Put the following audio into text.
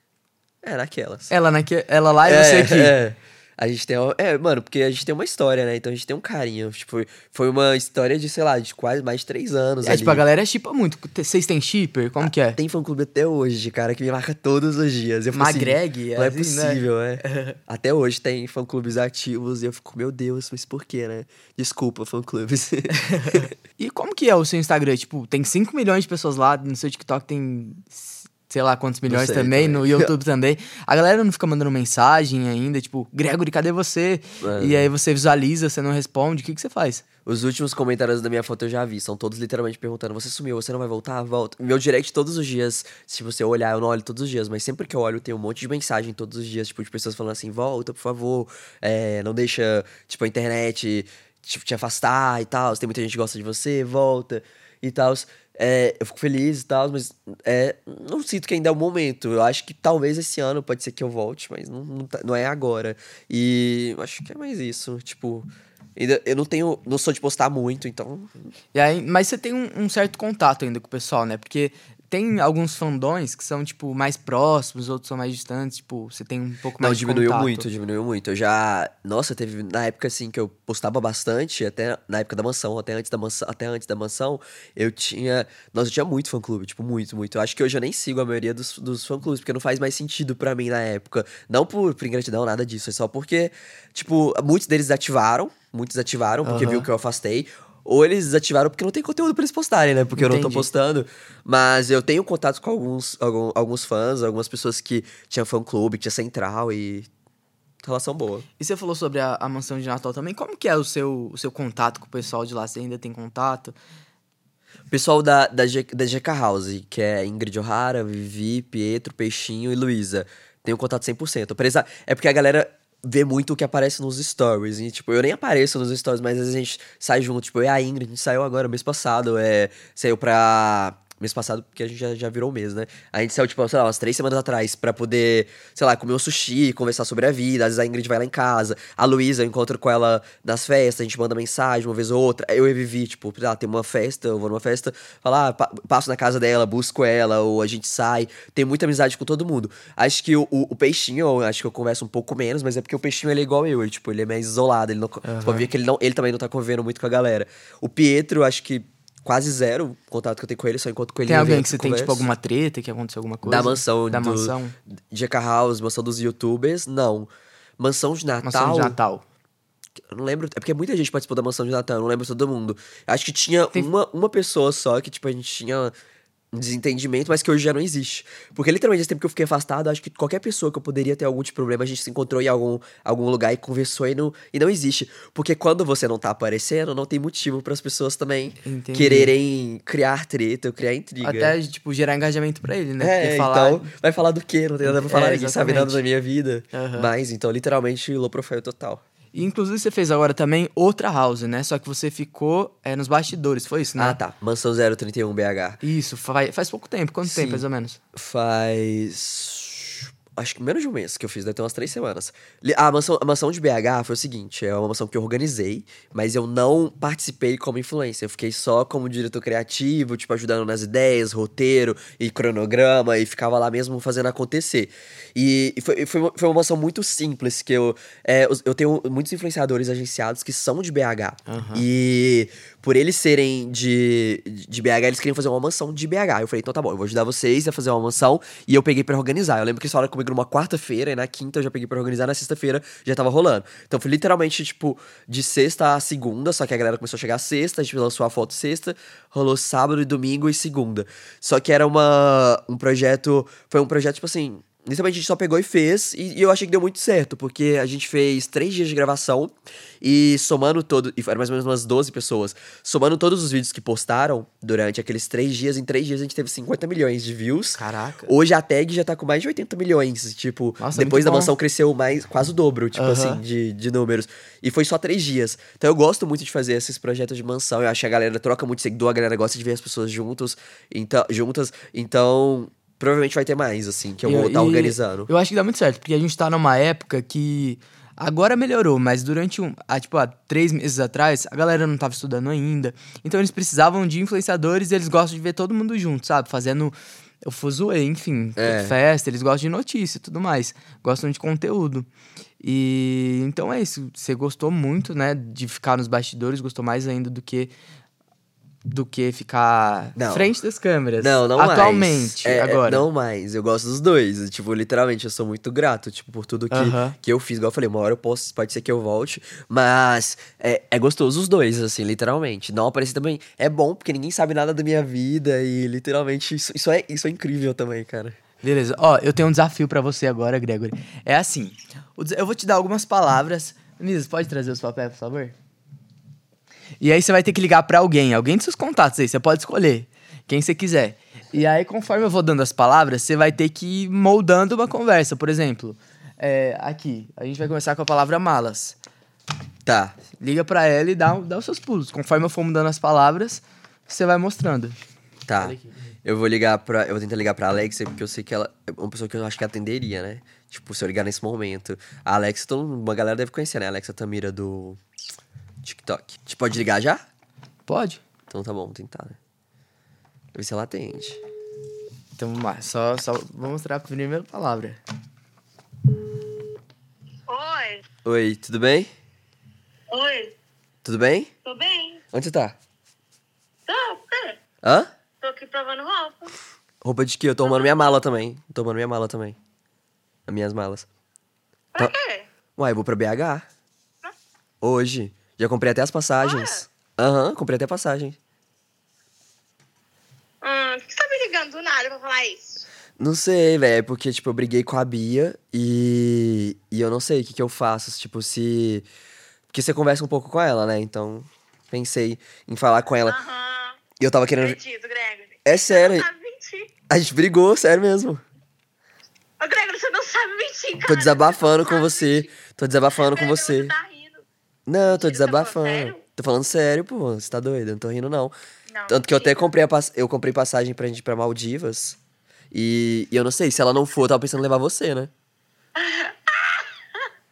É, naquelas. Ela, naque, ela lá e é, você aqui. É. A gente tem. É, mano, porque a gente tem uma história, né? Então a gente tem um carinho. Tipo, foi uma história de, sei lá, de quase mais de três anos. É, ali. tipo, a galera chipa muito. Vocês têm shipper? Como que é? Tem fã clube até hoje, cara, que me marca todos os dias. Eu fico assim, Magreg, não é assim, né? possível, é. Até hoje tem fã clubes ativos e eu fico, meu Deus, mas por quê, né? Desculpa, fã clubes. E como que é o seu Instagram? Tipo, tem 5 milhões de pessoas lá, no seu TikTok tem sei lá quantos milhões sei também, também. no YouTube também. A galera não fica mandando mensagem ainda, tipo, Gregory, cadê você? É. E aí você visualiza, você não responde, o que, que você faz? Os últimos comentários da minha foto eu já vi, são todos literalmente perguntando: você sumiu, você não vai voltar? Volta. Meu direct todos os dias, se você olhar, eu não olho todos os dias, mas sempre que eu olho tem um monte de mensagem todos os dias, tipo, de pessoas falando assim: volta, por favor, é, não deixa, tipo, a internet tipo, te afastar e tal, tem muita gente que gosta de você, volta e tal. É, eu fico feliz e tal, mas é, não sinto que ainda é o momento. Eu acho que talvez esse ano pode ser que eu volte, mas não, não, tá- não é agora. E acho que é mais isso. Tipo, ainda, eu não tenho. Não sou de postar muito, então. E aí, mas você tem um, um certo contato ainda com o pessoal, né? Porque tem alguns fandões que são, tipo, mais próximos, outros são mais distantes, tipo, você tem um pouco Não, mais de diminuiu contato. muito, diminuiu muito. Eu já. Nossa, teve na época assim que eu postava bastante, até na época da mansão, até antes da mansão, até antes da mansão, eu tinha. Nossa, eu tinha muito fã clube, tipo, muito, muito. Eu acho que hoje eu nem sigo a maioria dos, dos fã clubes, porque não faz mais sentido pra mim na época. Não por, por ingratidão, nada disso. É só porque, tipo, muitos deles desativaram. Muitos desativaram, porque Aham. viu que eu afastei. Ou eles desativaram porque não tem conteúdo pra eles postarem, né? Porque eu não tô Entendi. postando. Mas eu tenho contato com alguns, algum- alguns fãs, algumas pessoas que tinham fã clube, que tinha central e. Relação boa. E você falou sobre a, a mansão de Natal também. Como que é o seu, o seu contato com o pessoal de lá? Você ainda tem contato? O pessoal da, da, G, da GK House, que é Ingrid O'Hara, Vivi, Pietro, Peixinho e Luísa. Tenho contato 100%. Apesar, é porque a galera vê muito o que aparece nos stories. E, tipo, eu nem apareço nos stories, mas às vezes a gente sai junto. Tipo, eu e a Ingrid, a gente saiu agora, mês passado. É, saiu pra... Mês passado, porque a gente já, já virou um mês, né? A gente saiu, tipo, sei lá, umas três semanas atrás pra poder, sei lá, comer um sushi, conversar sobre a vida. Às vezes a Ingrid vai lá em casa. A Luísa, eu encontro com ela nas festas, a gente manda mensagem uma vez ou outra. Eu e a Vivi, tipo, sei lá, tem uma festa, eu vou numa festa, falar, ah, pa- passo na casa dela, busco ela, ou a gente sai. Tem muita amizade com todo mundo. Acho que o, o, o Peixinho, eu acho que eu converso um pouco menos, mas é porque o Peixinho, ele é igual eu, ele, tipo, ele é mais isolado, ele não... Pode ver que ele, não, ele também não tá convivendo muito com a galera. O Pietro, acho que quase zero contato que eu tenho com ele, só encontro com ele Tem em alguém que você e tem, tipo, alguma treta, que aconteceu alguma coisa? Da mansão. Da do, mansão? GK House, mansão dos youtubers, não. Mansão de Natal. Mansão de Natal. Eu não lembro. É porque muita gente participou da mansão de Natal, eu não lembro todo mundo. Acho que tinha Tem- uma, uma pessoa só que, tipo, a gente tinha desentendimento, mas que hoje já não existe. Porque literalmente, esse tempo que eu fiquei afastado, acho que qualquer pessoa que eu poderia ter algum tipo de problema, a gente se encontrou em algum, algum lugar e conversou e não, e não existe. Porque quando você não tá aparecendo, não tem motivo para as pessoas também Entendi. quererem criar treta criar intriga. Até, tipo, gerar engajamento pra ele, né? É, falar... então, vai falar do quê? Não tem nada pra falar, É, ninguém sabe nada da minha vida. Aham. Mas, então, literalmente, low profile total. E, inclusive, você fez agora também outra house, né? Só que você ficou é, nos bastidores, foi isso, né? Ah, tá. Mansão 031 BH. Isso, faz, faz pouco tempo. Quanto Sim. tempo, mais ou menos? Faz. Acho que menos de um mês que eu fiz, deve ter umas três semanas. A mansão, a mansão de BH foi o seguinte: é uma mansão que eu organizei, mas eu não participei como influencer. Eu fiquei só como diretor criativo, tipo, ajudando nas ideias, roteiro e cronograma, e ficava lá mesmo fazendo acontecer. E, e foi, foi, uma- foi uma mansão muito simples, que eu, é, eu tenho muitos influenciadores agenciados que são de BH. Aham. E por eles serem de, de BH, eles queriam fazer uma mansão de BH. Eu falei, então tá bom, eu vou ajudar vocês a fazer uma mansão. E eu peguei pra organizar. Eu lembro que eles falaram comigo numa quarta-feira, e na quinta eu já peguei pra organizar, na sexta-feira já tava rolando. Então foi literalmente, tipo, de sexta a segunda, só que a galera começou a chegar sexta, a gente lançou a foto sexta, rolou sábado e domingo e segunda. Só que era uma, um projeto, foi um projeto, tipo assim, Literalmente a gente só pegou e fez, e, e, eu achei que deu muito certo, porque a gente fez três dias de gravação, e somando todo, e foram mais ou menos umas 12 pessoas, somando todos os vídeos que postaram durante aqueles três dias, em três dias a gente teve 50 milhões de views. Caraca. Hoje a tag já tá com mais de 80 milhões, tipo, Nossa, depois da bom. mansão cresceu mais, quase o dobro, tipo assim, de, de números. E foi só três dias. Então eu gosto muito de fazer esses projetos de mansão, eu acho que a galera troca muito seguidor, a galera gosta de ver as pessoas juntos, então, juntas, então provavelmente vai ter mais, assim, que eu vou estar tá organizando. Eu acho que dá muito certo, porque a gente tá numa época que. Agora melhorou, mas durante um. Ah, tipo, há três meses atrás, a galera não tava estudando ainda. Então eles precisavam de influenciadores e eles gostam de ver todo mundo junto, sabe? Fazendo o fuzuê, enfim, é. festa, eles gostam de notícia e tudo mais. Gostam de conteúdo. E então é isso. Você gostou muito, né, de ficar nos bastidores, gostou mais ainda do que do que ficar não. frente das câmeras. Não, não Atualmente, mais. É, agora. Não mais. Eu gosto dos dois. Tipo, literalmente, eu sou muito grato, tipo, por tudo que, uh -huh. que eu fiz. Igual eu falei, uma hora eu posso, pode ser que eu volte. Mas é, é gostoso os dois, assim, literalmente. Não aparecer também é bom, porque ninguém sabe nada da minha vida. E literalmente, isso, isso, é, isso é incrível também, cara. Beleza. Ó, eu tenho um desafio para você agora, Gregory. É assim. Eu vou te dar algumas palavras. Nisa, pode trazer os papéis, por favor? E aí você vai ter que ligar para alguém, alguém dos seus contatos aí, você pode escolher quem você quiser. E aí, conforme eu vou dando as palavras, você vai ter que ir moldando uma conversa. Por exemplo, é, aqui, a gente vai começar com a palavra malas. Tá. Liga para ela e dá, dá os seus pulos. Conforme eu for mudando as palavras, você vai mostrando. Tá. Eu vou ligar pra. Eu vou tentar ligar pra Alexia, porque eu sei que ela é uma pessoa que eu acho que atenderia, né? Tipo, se eu ligar nesse momento. A Alexia, todo, uma galera deve conhecer, né? A Alexia Tamira do. TikTok. A gente pode ligar já? Pode. Então tá bom, vamos tentar, né? Ver se ela atende. Então vamos lá, só, só vou mostrar a primeira palavra. Oi. Oi, tudo bem? Oi. Tudo bem? Tô bem. Onde você tá? Tô, quê? Hã? Tô aqui provando roupa. Roupa de quê? Eu tô arrumando minha mala também. Tô arrumando minha mala também. As minhas malas. Pra tá... quê? Uai, eu vou pra BH. Hã? Hoje. Já comprei até as passagens. Aham, uhum, comprei até passagem. Hum, por que você tá me ligando do nada pra falar isso? Não sei, velho, é porque, tipo, eu briguei com a Bia e, e eu não sei o que, que eu faço, tipo, se... Porque você conversa um pouco com ela, né? Então, pensei em falar com ela. Aham. E eu tava querendo... Acredito, Gregory. É sério. Você não sabe mentir. A gente brigou, sério mesmo. Ô, Gregory, você não sabe mentir, cara. Tô desabafando com você. Tô desabafando com você. Você tá não, eu tô desabafando. Tá falando tô falando sério, pô. Você tá doido? Eu não tô rindo, não. não Tanto que eu até comprei, a pass... eu comprei passagem pra gente ir pra Maldivas. E... e eu não sei, se ela não for, eu tava pensando em levar você, né?